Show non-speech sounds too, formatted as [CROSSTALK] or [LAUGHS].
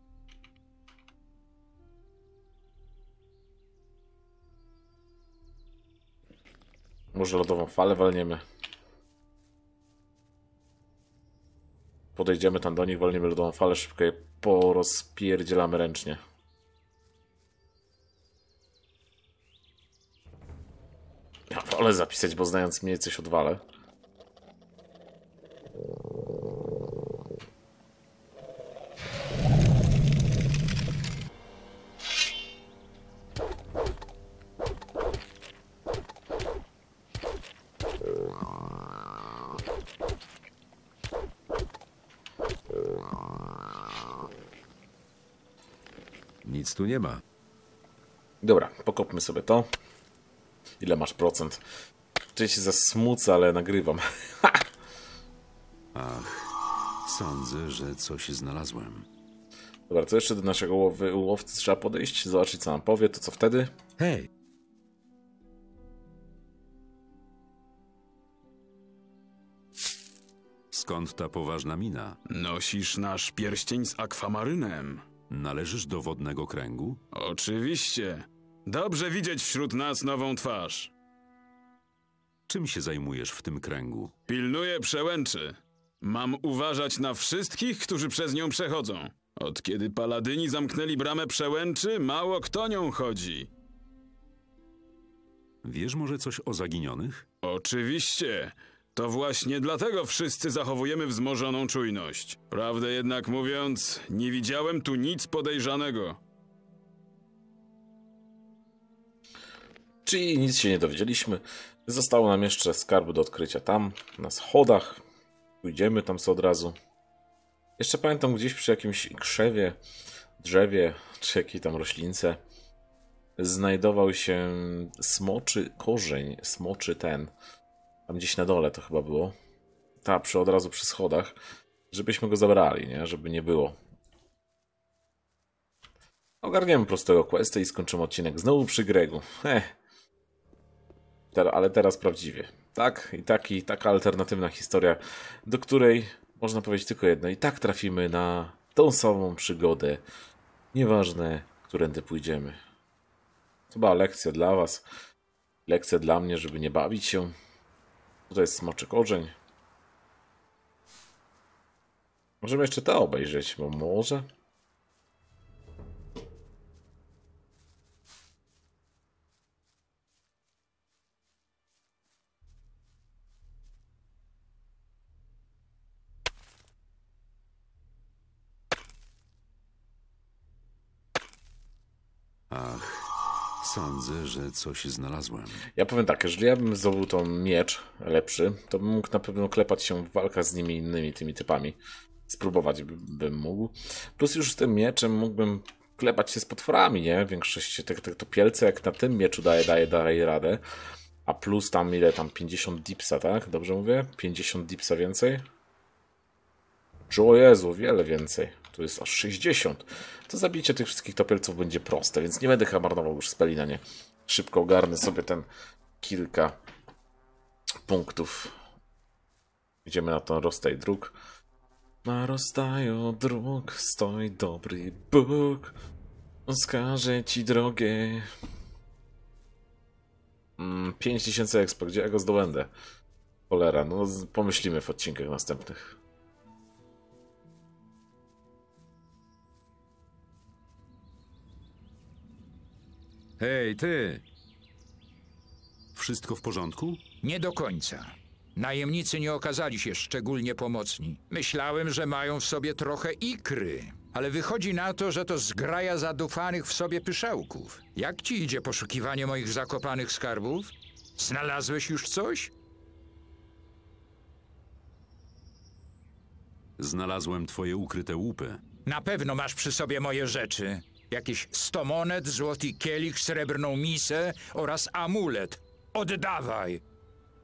Może lodową falę walniemy. Podejdziemy tam do nich, walniemy lodową falę, szybko je porozpierdzielamy ręcznie. Ja wolę zapisać, bo znając mnie coś odwalę. nic tu nie ma. Dobra, pokopmy sobie to. Ile masz procent? Czyli się zasmucę, ale nagrywam. [LAUGHS] Ach, sądzę, że coś znalazłem. Dobra, to jeszcze do naszego łowy, łowcy trzeba podejść, zobaczyć co nam powie, to co wtedy? Hej! Skąd ta poważna mina? Nosisz nasz pierścień z akwamarynem. Należysz do wodnego kręgu? Oczywiście. Dobrze widzieć wśród nas nową twarz. Czym się zajmujesz w tym kręgu? Pilnuję przełęczy. Mam uważać na wszystkich, którzy przez nią przechodzą. Od kiedy paladyni zamknęli bramę przełęczy, mało kto nią chodzi. Wiesz może coś o zaginionych? Oczywiście. To właśnie dlatego wszyscy zachowujemy wzmożoną czujność. Prawdę jednak mówiąc, nie widziałem tu nic podejrzanego. Czyli nic się nie dowiedzieliśmy. Zostało nam jeszcze skarb do odkrycia tam, na schodach. Pójdziemy tam co od razu. Jeszcze pamiętam gdzieś przy jakimś krzewie, drzewie, czy jakiej tam roślince znajdował się smoczy korzeń, smoczy ten. Tam gdzieś na dole to chyba było. Ta, przy od razu przy schodach. Żebyśmy go zabrali, nie? Żeby nie było. Ogarniemy prostego questa i skończymy odcinek znowu przy Gregu. Heh. Ter ale teraz prawdziwie. Tak, i taki, taka alternatywna historia, do której można powiedzieć tylko jedno. I tak trafimy na tą samą przygodę. Nieważne, którędy pójdziemy. To była lekcja dla was. Lekcja dla mnie, żeby nie bawić się. Tutaj jest smoczy korzeń. Możemy jeszcze to obejrzeć, bo może... Ach, sądzę, że coś znalazłem. Ja powiem tak, jeżeli ja bym zdobył tą miecz lepszy, to bym mógł na pewno klepać się w walkach z nimi innymi tymi typami. Spróbować by, bym mógł. Plus już z tym mieczem mógłbym klepać się z potworami, nie? Większość tak, tak to pielce jak na tym mieczu daje, daje, daje radę. A plus tam ile tam 50 dipsa, tak? Dobrze mówię? 50 dipsa więcej? Czy Jezu, wiele więcej. Tu jest aż 60. To zabicie tych wszystkich topielców będzie proste, więc nie będę chyba marnował już speli na nie. Szybko ogarnę sobie ten kilka punktów. Idziemy na ten rozstaj dróg. Na rozstaju dróg stoi dobry Bóg. On skaże ci drogę. Mm, 5000 expo, gdzie ja go zdobędę? Cholera, no pomyślimy w odcinkach następnych. Hej, ty! Wszystko w porządku? Nie do końca. Najemnicy nie okazali się szczególnie pomocni. Myślałem, że mają w sobie trochę ikry, ale wychodzi na to, że to zgraja zadufanych w sobie pyszałków. Jak ci idzie poszukiwanie moich zakopanych skarbów? Znalazłeś już coś? Znalazłem twoje ukryte łupy. Na pewno masz przy sobie moje rzeczy. Jakieś sto monet, złoty kielich, srebrną misę oraz amulet. Oddawaj!